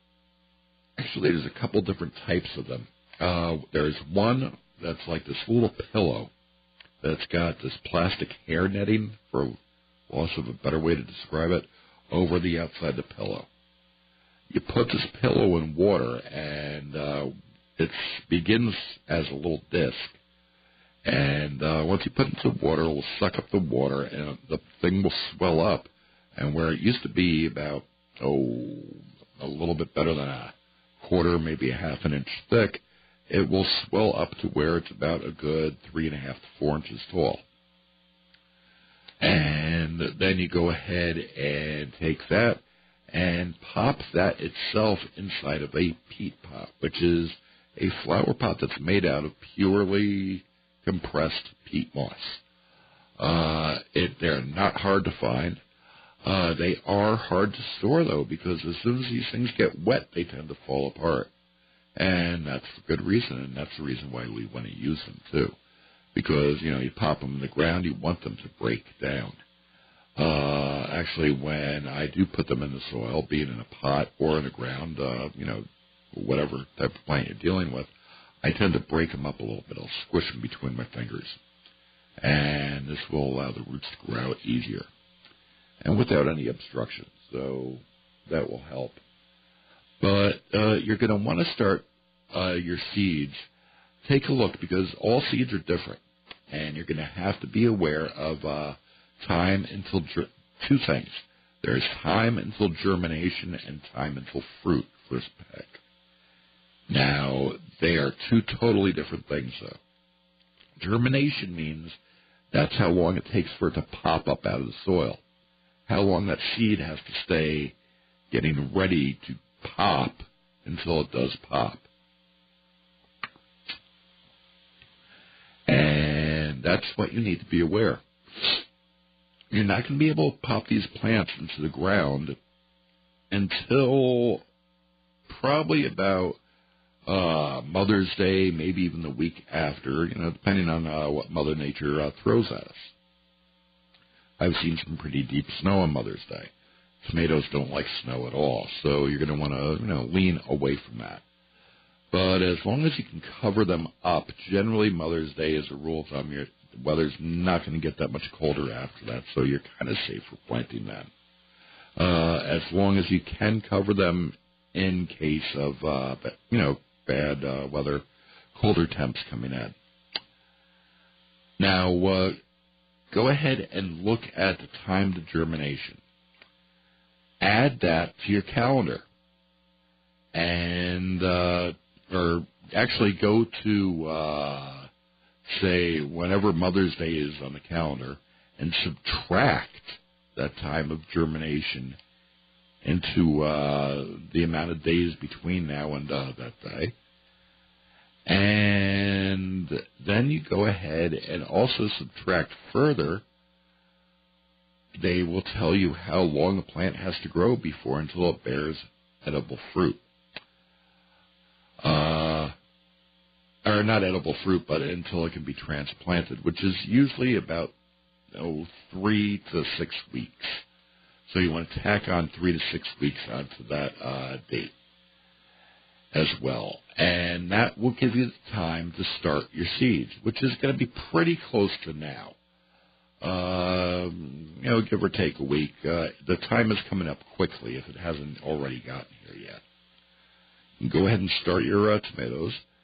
actually, there's a couple different types of them. Uh, there's one that's like this little pillow that's got this plastic hair netting, for loss of a better way to describe it, over the outside the pillow. You put this pillow in water, and uh, it begins as a little disc. And uh, once you put it into water, it will suck up the water, and the thing will swell up. And where it used to be about oh a little bit better than a quarter, maybe a half an inch thick, it will swell up to where it's about a good three and a half to four inches tall. And then you go ahead and take that and pop that itself inside of a peat pot, which is a flower pot that's made out of purely compressed peat moss. Uh, it, they're not hard to find. Uh, they are hard to store though, because as soon as these things get wet, they tend to fall apart. And that's for good reason, and that's the reason why we want to use them too. Because, you know, you pop them in the ground, you want them to break down. Uh, actually, when I do put them in the soil, be it in a pot or in the ground, uh, you know, whatever type of plant you're dealing with, I tend to break them up a little bit. I'll squish them between my fingers. And this will allow the roots to grow easier and without any obstruction. So that will help. But uh, you're going to want to start uh, your seeds. Take a look because all seeds are different, and you're going to have to be aware of uh, time until ger- two things. There's time until germination and time until fruit first peck. Now they are two totally different things, though. Germination means that's how long it takes for it to pop up out of the soil. How long that seed has to stay getting ready to pop until it does pop. And that's what you need to be aware. You're not going to be able to pop these plants into the ground until probably about uh, Mother's Day, maybe even the week after, you know, depending on uh, what Mother Nature uh, throws at us. I've seen some pretty deep snow on Mother's Day. Tomatoes don't like snow at all, so you're going to want to, you know, lean away from that. But as long as you can cover them up, generally Mother's Day is a rule of thumb. Your weather's not going to get that much colder after that, so you're kind of safe for planting them. Uh, as long as you can cover them in case of, uh, you know, bad uh, weather, colder temps coming in. Now, uh, go ahead and look at the time to germination add that to your calendar and uh, or actually go to uh, say whenever Mother's Day is on the calendar and subtract that time of germination into uh, the amount of days between now and uh, that day. And then you go ahead and also subtract further they will tell you how long a plant has to grow before until it bears edible fruit. Uh, or not edible fruit, but until it can be transplanted, which is usually about oh, three to six weeks. So you want to tack on three to six weeks onto that uh, date as well. And that will give you the time to start your seeds, which is going to be pretty close to now uh, you know, give or take a week. Uh, the time is coming up quickly if it hasn't already gotten here yet. Go ahead and start your uh, tomatoes.